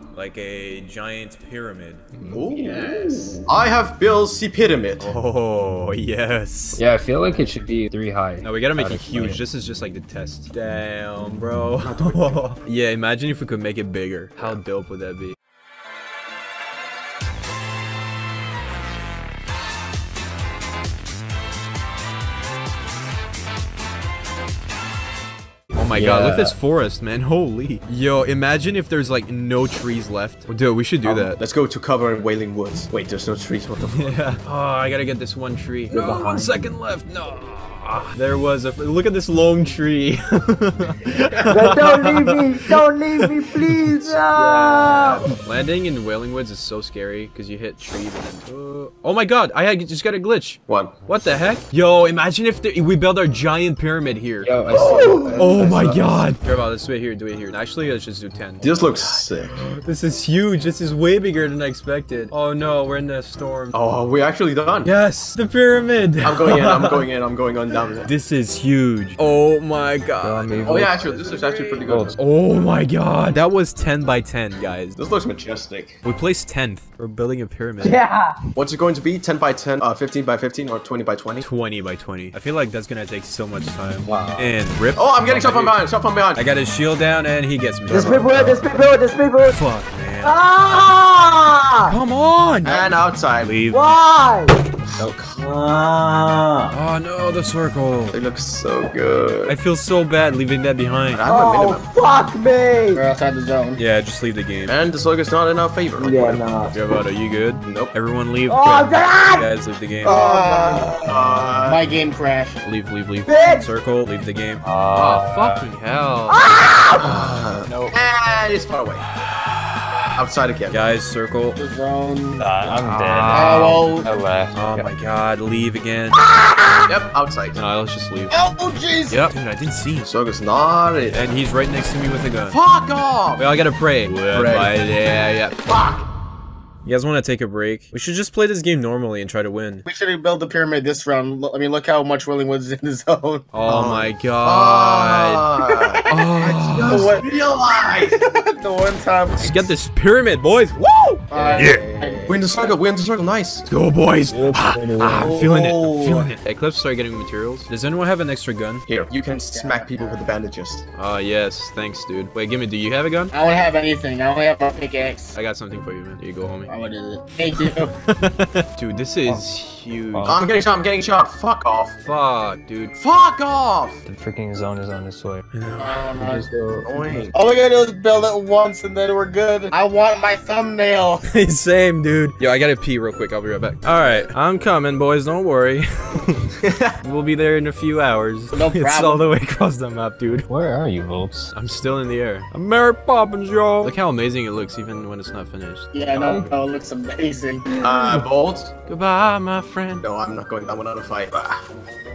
like a giant pyramid. Ooh. Yes. I have built the pyramid. Oh, yes. Yeah, I feel like it should be three high. No, we gotta make it to explain huge. This is just like the test. Damn, bro. yeah, imagine if we could make it bigger. How dope would that be? Oh my god, look at this forest, man. Holy. Yo, imagine if there's like no trees left. Dude, we should do um, that. Let's go to cover in Wailing Woods. Wait, there's no trees. What the fuck? Yeah. Oh, I gotta get this one tree. No, one second left. No. There was a. Look at this long tree. don't leave me! Don't leave me, please! Ah! Landing in Wailing Woods is so scary because you hit trees and then. Uh, oh my god! I had, just got a glitch. One. What the heck? Yo, imagine if the, we build our giant pyramid here. Yo, I see. Oh my god! Here, about let's do it here. Do it here. Actually, let's just do ten. This looks sick. This is huge. This is way bigger than I expected. Oh no, we're in the storm. Oh, we're actually done. Yes, the pyramid. I'm going in. I'm going in. I'm going on down there. This is huge. Oh my god. Oh yeah, actually, this is actually pretty good. Oh my god. That was 10 by 10, guys. This looks majestic. We placed 10th. We're building a pyramid. Yeah! What's it going to be? 10 by 10, uh, 15 by 15, or 20 by 20? 20 by 20. I feel like that's gonna take so much time. Wow. And rip. Oh, I'm getting shot from behind. Shot from behind. I got his shield down and he gets me. This people! this people! this people! Fuck, man. Ah! Come on. And outside. Leave. Why? Ah. Oh no, the circle. They look so good. I feel so bad leaving that behind. I have Oh, minimum. fuck me! We're outside the zone. Yeah, just leave the game. And the look is not in our favor. Like, Yeah, whatever. nah. Jabot, are you good? Nope. Everyone leave. Oh, I'm Quick. dead! Guys, leave the game. Uh, My game crashed. Leave, leave, leave. Bitch! Circle, leave the game. Ah. oh, fucking hell. no. And it's far away. Outside again. Guys, circle. The zone. Uh, I'm ah. dead. Oh, I left. Oh my god, leave again. Ah! Yep, outside. No, let's just leave. oh, jeez. Yep. Dude, I didn't see him. Soga's not it. And he's right next to me with a gun. Fuck off! We all gotta pray. Pray. Yeah, yeah. Fuck! You guys want to take a break? We should just play this game normally and try to win. We should build the pyramid this round. Look- I mean, look how much Wailing Woods is in the zone. Oh, my ah. god. Fuck. Ah. Oh. Just What? realized. the one time. Let's get this pyramid, boys. Woo! Yeah. We're in the circle. We're in the circle. Nice. Let's go, boys. Ah, I'm feeling it. I'm Oh. feeling it. Eclipse, start getting materials. Does anyone have an extra gun? Here, you can smack people with the bandages. Oh, yes. Thanks, dude. Wait, give me. Do you have a gun? I don't have anything. I only have a pickaxe. I got something for you, man. Here you go, homie. Oh, what is it? Thank you. Dude, this is huge. Oh, I'm getting shot. I'm getting shot. Fuck off. Fuck, dude. Fuck off. The freaking zone is on its way. Oh, no. Annoying. All we gotta do is build it once and then we're good. I want my thumbnail. Same, dude. Yo, I gotta pee real quick. I'll be right back. All right, I'm coming, boys. Don't worry. we'll be there in a few hours. No problem. It's all the way across the map, dude. Where are you, Volts? I'm still in the air. I'm Mary Poppins, y'all. Look how amazing it looks, even when it's not finished. Yeah, no, no, it looks amazing. Uh, Bolt. Goodbye, my friend. No, I'm not going down without a fight.